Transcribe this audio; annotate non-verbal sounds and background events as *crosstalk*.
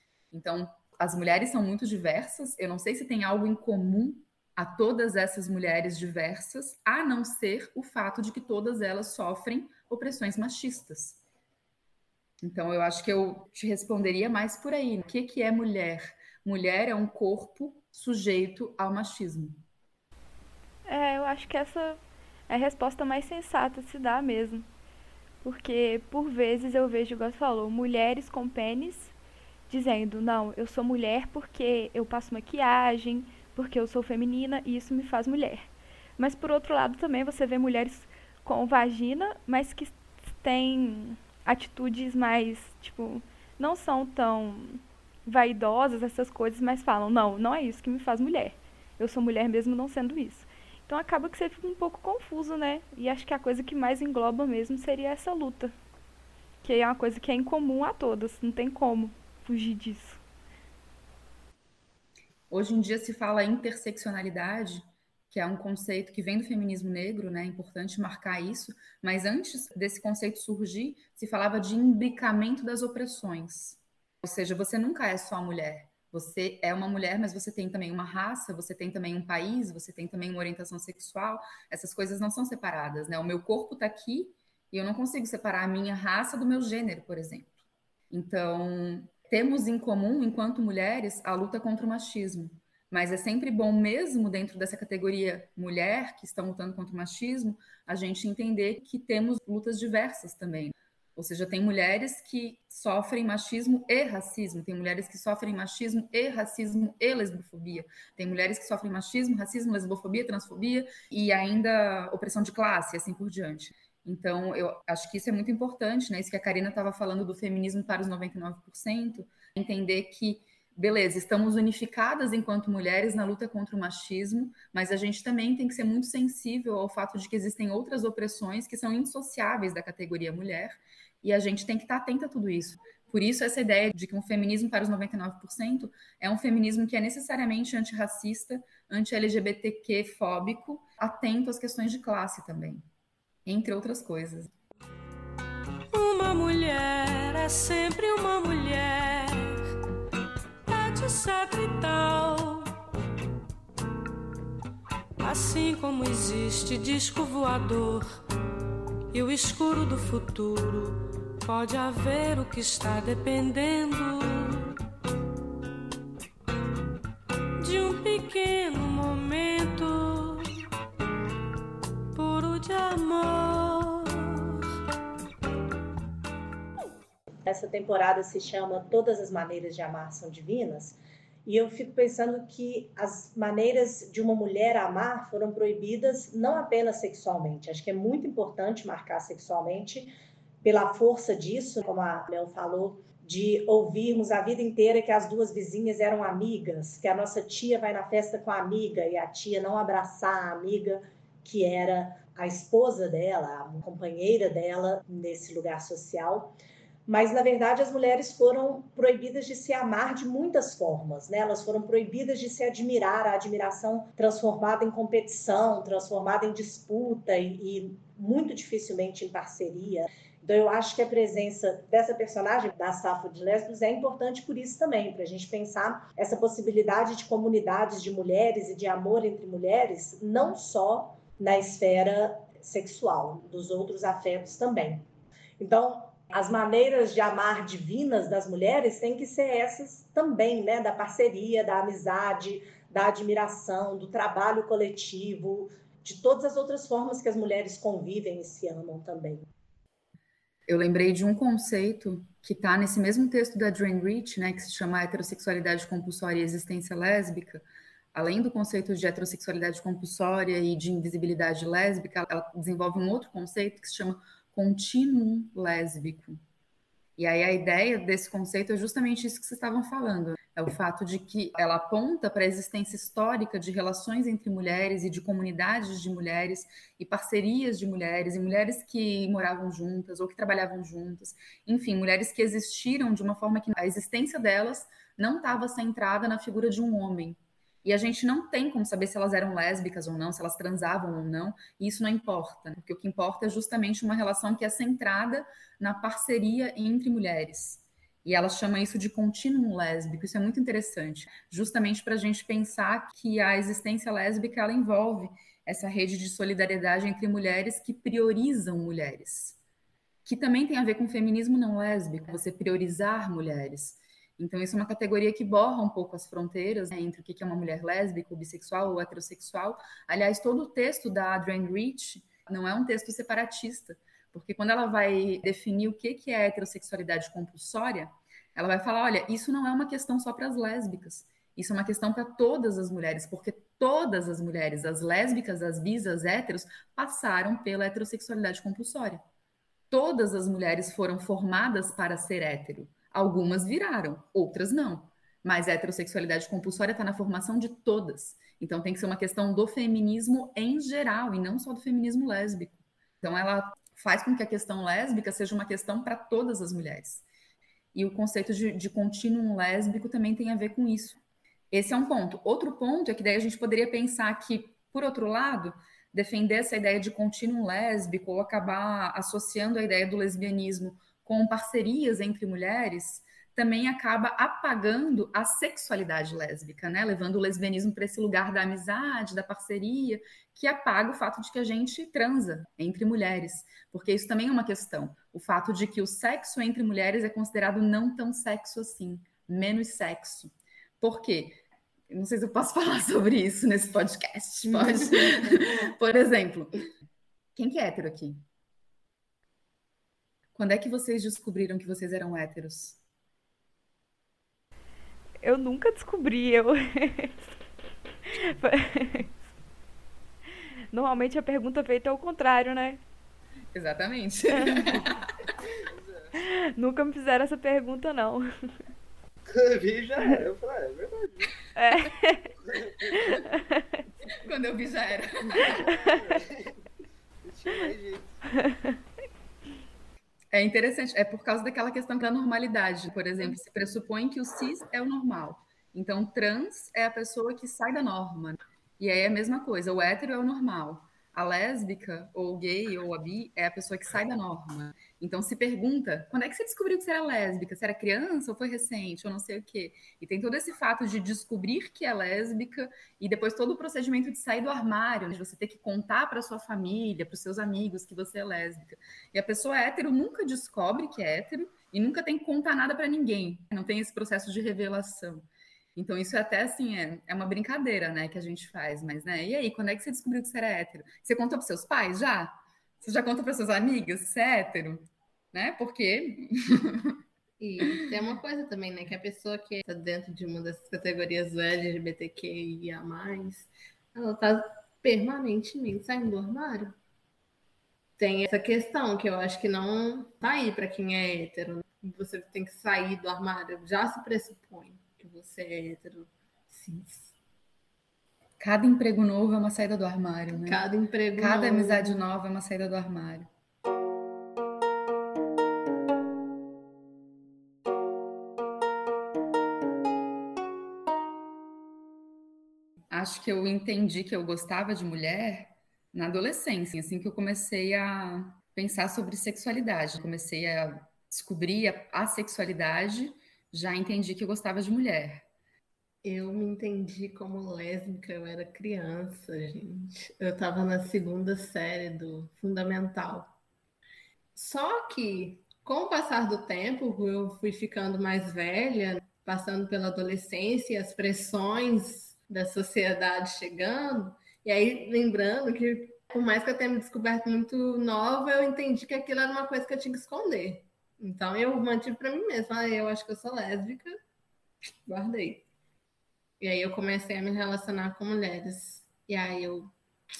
Então, as mulheres são muito diversas. Eu não sei se tem algo em comum a todas essas mulheres diversas, a não ser o fato de que todas elas sofrem opressões machistas. Então, eu acho que eu te responderia mais por aí. O que, que é mulher? mulher é um corpo sujeito ao machismo. É, eu acho que essa é a resposta mais sensata se dar mesmo. Porque, por vezes, eu vejo, igual você falou, mulheres com pênis dizendo: não, eu sou mulher porque eu passo maquiagem, porque eu sou feminina e isso me faz mulher. Mas, por outro lado, também você vê mulheres com vagina, mas que têm atitudes mais, tipo, não são tão vaidosas, essas coisas, mas falam: não, não é isso que me faz mulher. Eu sou mulher mesmo não sendo isso. Então acaba que você fica um pouco confuso, né? E acho que a coisa que mais engloba mesmo seria essa luta. Que é uma coisa que é incomum a todas, não tem como fugir disso. Hoje em dia se fala interseccionalidade, que é um conceito que vem do feminismo negro, né? É importante marcar isso. Mas antes desse conceito surgir, se falava de imbricamento das opressões. Ou seja, você nunca é só mulher. Você é uma mulher, mas você tem também uma raça, você tem também um país, você tem também uma orientação sexual. Essas coisas não são separadas, né? O meu corpo está aqui e eu não consigo separar a minha raça do meu gênero, por exemplo. Então, temos em comum, enquanto mulheres, a luta contra o machismo. Mas é sempre bom, mesmo dentro dessa categoria mulher que estão lutando contra o machismo, a gente entender que temos lutas diversas também. Ou seja, tem mulheres que sofrem machismo e racismo, tem mulheres que sofrem machismo e racismo e lesbofobia, tem mulheres que sofrem machismo, racismo, lesbofobia, transfobia e ainda opressão de classe, assim por diante. Então, eu acho que isso é muito importante, né? Isso que a Karina estava falando do feminismo para os 99%, entender que beleza, estamos unificadas enquanto mulheres na luta contra o machismo, mas a gente também tem que ser muito sensível ao fato de que existem outras opressões que são insociáveis da categoria mulher e a gente tem que estar atenta a tudo isso. Por isso, essa ideia de que um feminismo para os 99% é um feminismo que é necessariamente antirracista, anti-LGBTQ-fóbico, atento às questões de classe também, entre outras coisas. Uma mulher é sempre uma mulher, etc e tal. Assim como existe disco voador e o escuro do futuro Pode haver o que está dependendo Essa temporada se chama Todas as Maneiras de Amar São Divinas. E eu fico pensando que as maneiras de uma mulher amar foram proibidas não apenas sexualmente. Acho que é muito importante marcar sexualmente pela força disso, como a Léo falou, de ouvirmos a vida inteira que as duas vizinhas eram amigas, que a nossa tia vai na festa com a amiga e a tia não abraçar a amiga que era a esposa dela, a companheira dela nesse lugar social. Mas, na verdade, as mulheres foram proibidas de se amar de muitas formas, né? Elas foram proibidas de se admirar, a admiração transformada em competição, transformada em disputa e, e muito dificilmente em parceria. Então, eu acho que a presença dessa personagem, da Safo de Lesbos, é importante por isso também, para a gente pensar essa possibilidade de comunidades de mulheres e de amor entre mulheres, não só na esfera sexual, dos outros afetos também. Então, as maneiras de amar divinas das mulheres têm que ser essas também, né? Da parceria, da amizade, da admiração, do trabalho coletivo, de todas as outras formas que as mulheres convivem e se amam também. Eu lembrei de um conceito que está nesse mesmo texto da Jane Rich, né, que se chama heterossexualidade compulsória e existência lésbica. Além do conceito de heterossexualidade compulsória e de invisibilidade lésbica, ela desenvolve um outro conceito que se chama contínuo lésbico. E aí a ideia desse conceito é justamente isso que vocês estavam falando. É o fato de que ela aponta para a existência histórica de relações entre mulheres e de comunidades de mulheres e parcerias de mulheres e mulheres que moravam juntas ou que trabalhavam juntas. Enfim, mulheres que existiram de uma forma que a existência delas não estava centrada na figura de um homem, e a gente não tem como saber se elas eram lésbicas ou não, se elas transavam ou não, e isso não importa, né? porque o que importa é justamente uma relação que é centrada na parceria entre mulheres. E ela chama isso de contínuo lésbico, isso é muito interessante, justamente para a gente pensar que a existência lésbica ela envolve essa rede de solidariedade entre mulheres que priorizam mulheres, que também tem a ver com feminismo não lésbico, você priorizar mulheres. Então, isso é uma categoria que borra um pouco as fronteiras né, entre o que é uma mulher lésbica, ou bissexual ou heterossexual. Aliás, todo o texto da Adrienne Rich não é um texto separatista, porque quando ela vai definir o que é heterossexualidade compulsória, ela vai falar: olha, isso não é uma questão só para as lésbicas, isso é uma questão para todas as mulheres, porque todas as mulheres, as lésbicas, as bis, as héteros, passaram pela heterossexualidade compulsória. Todas as mulheres foram formadas para ser hétero. Algumas viraram, outras não. Mas a heterossexualidade compulsória está na formação de todas. Então tem que ser uma questão do feminismo em geral e não só do feminismo lésbico. Então ela faz com que a questão lésbica seja uma questão para todas as mulheres. E o conceito de, de contínuo lésbico também tem a ver com isso. Esse é um ponto. Outro ponto é que daí a gente poderia pensar que, por outro lado, defender essa ideia de contínuo lésbico ou acabar associando a ideia do lesbianismo com parcerias entre mulheres, também acaba apagando a sexualidade lésbica, né? Levando o lesbianismo para esse lugar da amizade, da parceria, que apaga o fato de que a gente transa entre mulheres, porque isso também é uma questão. O fato de que o sexo entre mulheres é considerado não tão sexo assim, menos sexo. Por quê? não sei se eu posso *laughs* falar sobre isso nesse podcast, pode? *laughs* Por exemplo, quem que é hétero aqui? Quando é que vocês descobriram que vocês eram héteros? Eu nunca descobri, eu. *laughs* Normalmente a pergunta feita é o contrário, né? Exatamente. *laughs* nunca me fizeram essa pergunta, não. Quando eu vi já era. Eu falei, ah, é verdade. É. Quando eu vi já era. Não tinha mais jeito. É interessante, é por causa daquela questão da normalidade. Por exemplo, se pressupõe que o cis é o normal. Então, trans é a pessoa que sai da norma. E aí é a mesma coisa, o hétero é o normal. A lésbica, ou gay, ou a bi, é a pessoa que sai da norma. Então se pergunta, quando é que você descobriu que você era lésbica? Você era criança ou foi recente, ou não sei o quê? E tem todo esse fato de descobrir que é lésbica e depois todo o procedimento de sair do armário, de você ter que contar para sua família, para os seus amigos que você é lésbica. E a pessoa hétero nunca descobre que é hétero e nunca tem que contar nada para ninguém. Não tem esse processo de revelação. Então, isso é até assim, é, é uma brincadeira, né, que a gente faz, mas, né, e aí, quando é que você descobriu que você era hétero? Você contou para seus pais já? Você já conta para suas amigas que você é hétero? Né? Porque. E *laughs* tem uma coisa também, né? Que a pessoa que está dentro de uma dessas categorias LGBTQIA, ela está permanentemente saindo do armário. Tem essa questão que eu acho que não tá aí para quem é hétero. Né? Você tem que sair do armário, já se pressupõe você é hétero cis. Cada emprego novo é uma saída do armário, né? Cada emprego Cada novo. amizade nova é uma saída do armário. Acho que eu entendi que eu gostava de mulher na adolescência, assim que eu comecei a pensar sobre sexualidade, comecei a descobrir a, a sexualidade, já entendi que eu gostava de mulher. Eu me entendi como lésbica, eu era criança, gente. Eu estava na segunda série do fundamental. Só que, com o passar do tempo, eu fui ficando mais velha, passando pela adolescência e as pressões da sociedade chegando. E aí, lembrando que, por mais que eu tenha me descoberto muito nova, eu entendi que aquilo era uma coisa que eu tinha que esconder. Então, eu mantive para mim mesma. Ah, eu acho que eu sou lésbica. Guardei. E aí, eu comecei a me relacionar com mulheres. E aí, eu.